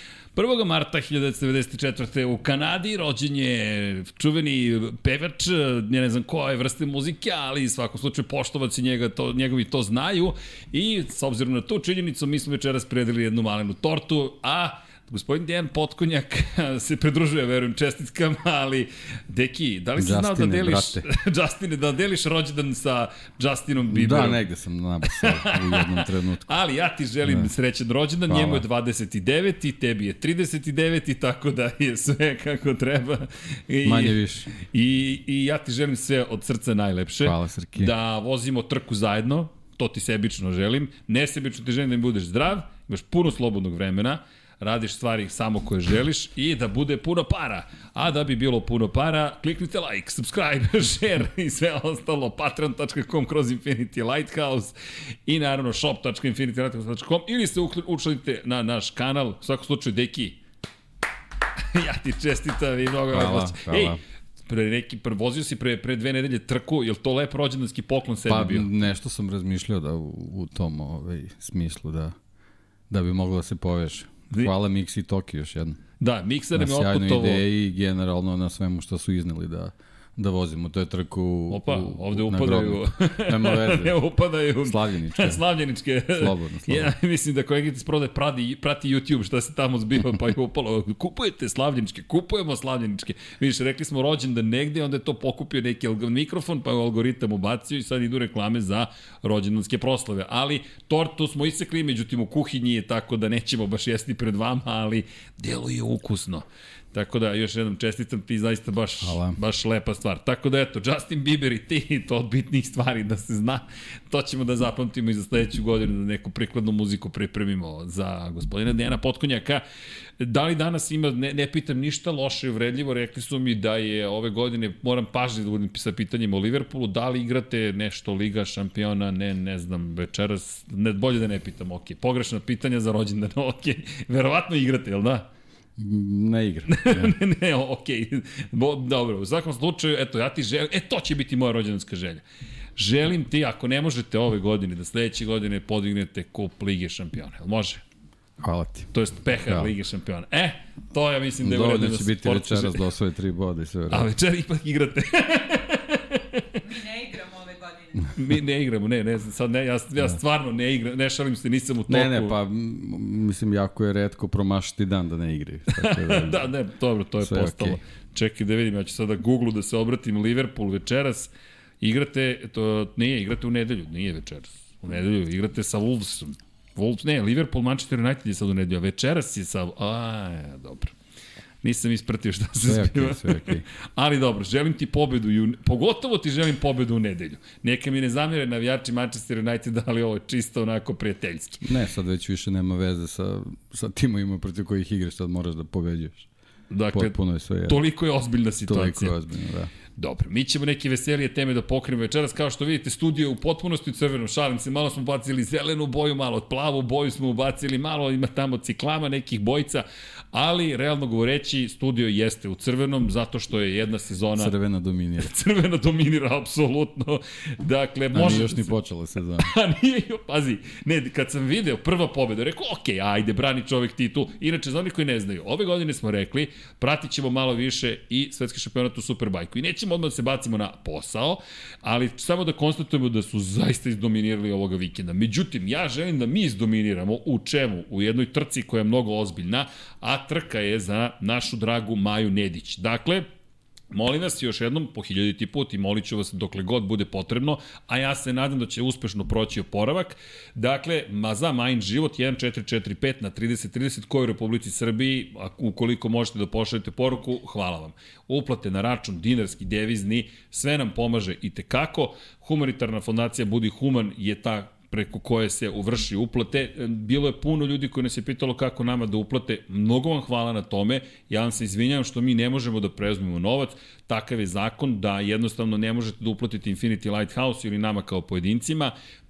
1. marta 1994. u Kanadi rođen je čuveni pevač, ja ne znam koje vrste muzike, ali u svakom slučaju poštovaci njega to, njegovi to znaju i s obzirom na tu činjenicu mi smo večeras predili jednu malenu tortu, a Gospodin Dejan Potkonjak se pridružuje, verujem, čestitkama, ali, Deki, da li si znao da deliš, Justine, da deliš rođendan sa Justinom Bieberom? Da, negde sam nabasao u jednom trenutku. ali ja ti želim da. srećan rođendan, Hvala. njemu je 29 i tebi je 39 i tako da je sve kako treba. I, Manje više. I, I ja ti želim sve od srca najlepše. Hvala, Srki. Da vozimo trku zajedno, to ti sebično želim. Nesebično ti želim da mi budeš zdrav, imaš puno slobodnog vremena, radiš stvari samo koje želiš i da bude puno para. A da bi bilo puno para, kliknite like, subscribe, share i sve ostalo, patreon.com kroz Infinity Lighthouse i naravno shop.infinitylighthouse.com ili se učlanite na naš kanal, u svakom slučaju Deki, ja ti čestitam i mnogo hvala, hvala. Ej, pre neki prevozio si pre pre dve nedelje trku, je to lep rođendanski poklon sebi pa, bio? Pa nešto sam razmišljao da u, u tom ovaj smislu da da bi moglo da se poveže. Hvala Mix i Toki još jedno. Da, Mixer je otputovo. Na sjajnoj ideji i generalno na svemu što su izneli da da vozimo. To je trku Opa, u, ovde upadaju. Nema veze. ne upadaju. Slavljeničke. Slavljeničke. Slobodno, slobodno. Ja mislim da kolegica sprode prati, prati YouTube šta se tamo zbiva, pa je upalo. Kupujete slavljeničke, kupujemo slavljeničke. Vidiš, rekli smo rođendan negde, onda je to pokupio neki mikrofon, pa je algoritam ubacio i sad idu reklame za rođendanske proslave. Ali tortu smo isekli, međutim u kuhinji je tako da nećemo baš jesti pred vama, ali deluje ukusno. Tako da, još jednom čestitam ti zaista baš, Hvala. baš lepa stvar. Tako da, eto, Justin Bieber i ti, to od bitnih stvari da se zna, to ćemo da zapamtimo i za sledeću godinu da neku prikladnu muziku pripremimo za gospodina Dejana Potkonjaka. Da li danas ima, ne, ne pitam ništa loše i uvredljivo, rekli su mi da je ove godine, moram pažnje da budem sa pitanjima o Liverpoolu, da li igrate nešto Liga šampiona, ne, ne znam, večeras, ne, bolje da ne pitam, ok, pogrešna pitanja za rođendan, ok, verovatno igrate, jel da? Ne igra. ne, ne, okej. Okay. Bo, dobro, u svakom slučaju, eto, ja ti želim, e, to će biti moja rođendanska želja. Želim ti, ako ne možete ove godine, da sledeće godine podignete kup Lige šampiona. Jel može? Hvala ti. To je pehar Hvala. Lige šampiona. E, to ja mislim da je uredno da će biti večeras da osvoje tri boda i sve. A večer ipak igrate. Mi ne igramo, ne, ne, sad ne, ja, ja da. stvarno ne igram, ne šalim se, nisam u toku. Ne, ne, pa mislim, jako je redko promašiti dan da ne igraju. Da, da, ne, dobro, to je postalo. Okay. Čekaj da vidim, ja ću sada Google da se obratim, Liverpool večeras, igrate, to nije, igrate u nedelju, nije večeras, u nedelju, igrate sa Wolvesom. Wolves, ne, Liverpool, Manchester United je sad u nedelju, a večeras je sa, a, dobro. Nisam ispratio šta se sve zbiva. Okay, sve okay. Ali dobro, želim ti pobedu, i u, pogotovo ti želim pobedu u nedelju. Neka mi ne zamire navijači Manchester United, ali ovo je čisto onako prijateljski. Ne, sad već više nema veze sa, sa timovima protiv kojih igraš, sad moraš da pobeđuješ. Dakle, Potpuno je sve. Toliko je ozbiljna situacija. Toliko je ozbiljna, da. Dobro, mi ćemo neke veselije teme da pokrijemo večeras. Kao što vidite, studio u potpunosti crveno. Šalim se, malo smo bacili zelenu boju, malo plavu boju smo ubacili, malo ima tamo ciklama nekih bojica, ali realno govoreći, studio jeste u crvenom zato što je jedna sezona... Crvena dominira. Crvena dominira, apsolutno. Dakle, može... A nije još ni počela sezona. A nije, pazi, ne, kad sam video prva pobeda, rekao, ok, ajde, brani čovek titul. Inače, za onih koji ne znaju, ove godine smo rekli, pratit ćemo malo više i svetski šampionat u Superbajku. I nećemo odmah da se bacimo na posao, ali samo da konstatujemo da su zaista izdominirali ovoga vikenda. Međutim, ja želim da mi izdominiramo u čemu? U jednoj trci koja je mnogo ozbiljna, a trka je za našu dragu Maju Nedić. Dakle, Molim vas još jednom po hiljaditi put i molit ću vas dokle god bude potrebno, a ja se nadam da će uspešno proći oporavak. Dakle, ma za Majin život 1445 na 3030 koji u Republici Srbiji, ukoliko možete da pošaljete poruku, hvala vam. Uplate na račun dinarski, devizni, sve nam pomaže i tekako. Humanitarna fondacija Budi Human je ta preko koje se uvrši uplate. Bilo je puno ljudi koji nas je pitalo kako nama da uplate. Mnogo vam hvala na tome. Ja vam se izvinjam što mi ne možemo da preuzmemo novac. Takav je zakon da jednostavno ne možete da uplatite Infinity Lighthouse ili nama kao pojedincima.